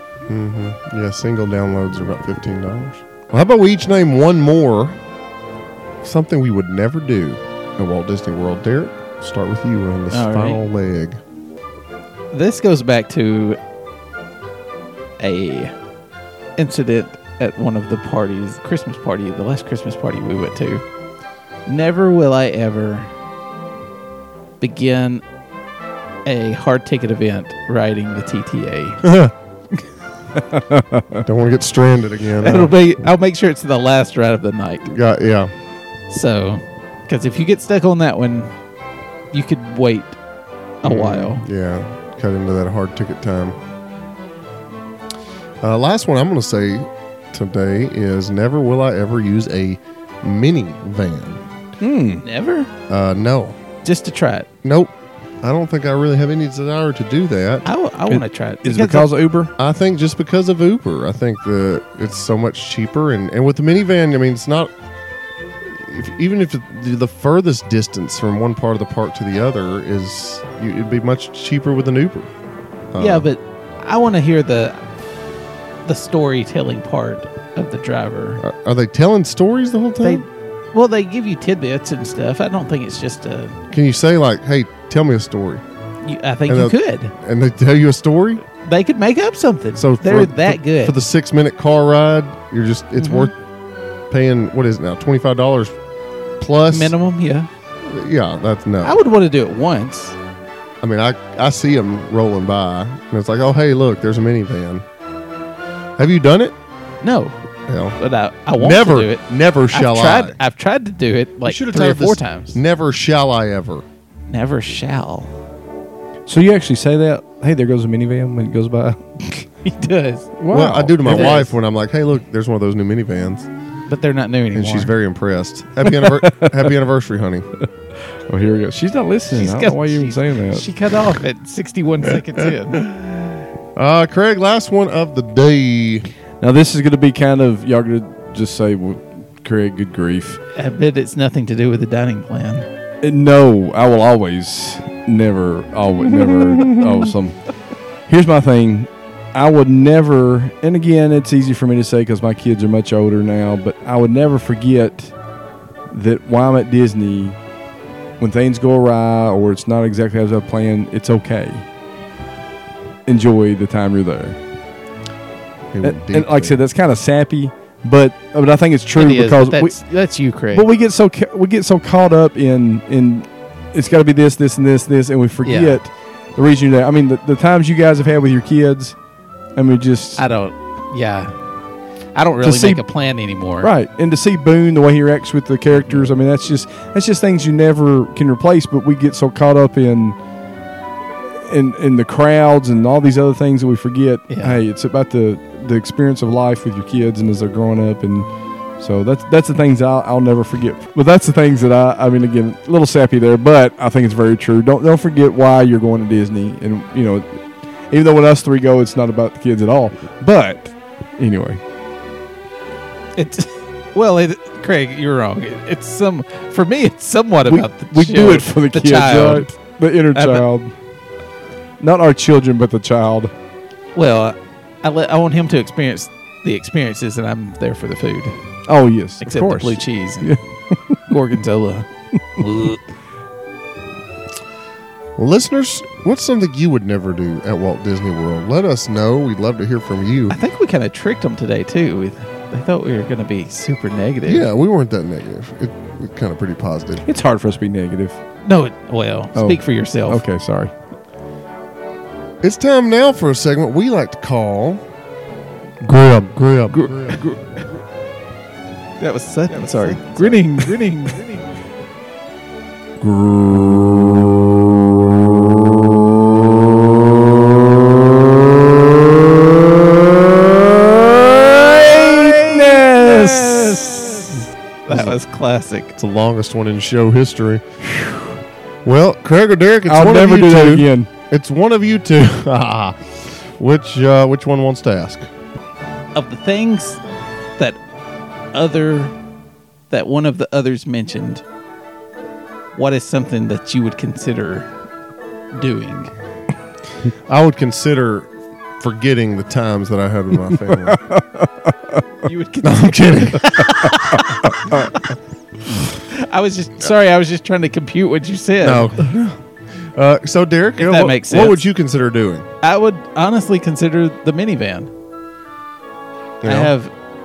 Yeah, single downloads are about $15. Well, how about we each name one more? Something we would never do at Walt Disney World. Derek, start with you on this All right. final leg. this goes back to a incident at one of the parties, Christmas party, the last Christmas party we went to. Never will I ever begin a hard ticket event riding the TTA. Don't want to get stranded again. huh? It'll be. I'll make sure it's the last ride of the night. Got, yeah. So, because if you get stuck on that one, you could wait a Hmm. while. Yeah, cut into that hard ticket time. Uh, last one I'm going to say today is never will I ever use a minivan. Never? Uh, no, Just to try it. nope. I don't think I really have any desire to do that. I, want to try it. is it because of Uber? I think just because of Uber, I think the it's so much cheaper, and and with the minivan, I mean, it's not. If, even if the, the furthest distance from one part of the park to the other is, you, it'd be much cheaper with an Uber. Uh, yeah, but I want to hear the the storytelling part of the driver. Are, are they telling stories the whole They time? well, they give you tidbits and stuff. I don't think it's just a. Can you say like, "Hey, tell me a story," You, I think And you the- could. and they tell you a story? They could make up something. So they're for- that for- good. for the six-minute car ride. You're just it's Mhm. worth paying what is it now twenty five dollars plus minimum, yeah. Yeah, that's no. I would want to do it once. I mean, I I see them rolling by, and it's like, oh hey, look, there's a minivan. Have you done it? No, Hell, but I, I want never, to do it. never shall I've tried, I. have tried to do it like should three have or titled four this, times. Never shall I ever. Never shall. So you actually say that? Hey, there goes a minivan when it goes by. He does, Wow. Well, I do to my It wife is. when I'm like, hey, look, there's one of those new minivans, but they're not new anymore. and she's very impressed. Happy, anniver- happy anniversary, honey. Oh, here we go. She's not listening. She's I don't got- know why you're even she- saying that. She cut off at 61 seconds in. Uh, Craig, last one of the day. now this is going to be kind of y'all going to just say, well, Craig, good grief. I bet it's nothing to do with the dining plan. Uh, No, I will always, never, always, never. oh, some. Here's my thing. I would never, and again, it's easy for me to say because my kids are much older now, but I would never forget that while I'm at Disney, when things go awry or it's not exactly as I planned, it's okay. Enjoy the time you're there. It went And, deep and like I there. said, that's kind of sappy, but but I think it's true It is, because but we, that's, that's you, Craig. but we get so ca- we get so caught up in in it's got to be this, this, and this, this, and we forget the reason you're there. I mean, the, the times you guys have had with your kids. I mean, just I don't. Yeah. I don't really see- make a plan anymore. right, and to see Boone the way he reacts with the characters. I mean, that's just that's just things you never can replace. But we get so caught up in in in the crowds and all these other things that we forget. Yeah. Hey, it's about the the experience of life with your kids and as they're growing up and. So that's that's the things I'll, I'll never forget. But that's the things that I I mean again a little sappy there, but I think it's very true. Don't don't forget why you're going to Disney, and you know, Even though when us three go, it's not about the kids at all. But anyway, It's well, it, Craig, you're wrong. It, it's some for me. It's somewhat we, about the we do child- it for the, kids, child. right? The inner Uh, but- child. Not our children, but the child. Well, I, let, I want him to experience the experiences, and I'm there for the food, Oh yes, except of the course. blue cheese and Yeah. gorgonzola. Well, listeners, what's something you would never do at Walt Disney World? Let us know. We'd love to hear from you. I think we kind of tricked them today too. We, they thought we were going to be super negative. Yeah, we weren't that negative. It, it's kind of pretty positive. It's hard for us to be negative. No. It, well, Oh. speak for yourself. Okay, sorry. It's time now for a segment we like to call. Grim, grim, That was such. I'm sorry. grinning, grinning, Greatness. That was classic. It's the longest one in show history. Well, Craig or Derek, it's I'll one never of you do that two. again. It's one of you two. which uh, which one wants to ask? Of the things that other that one of the others mentioned, what is something that you would consider doing? I would consider forgetting the times that I had with my family. You would consider. I'm kidding. I was just sorry. I was just trying to compute what you said. No. Uh, so, Derek, you know, that what, makes what would sense. you consider doing? I would honestly consider the minivan. You I know? have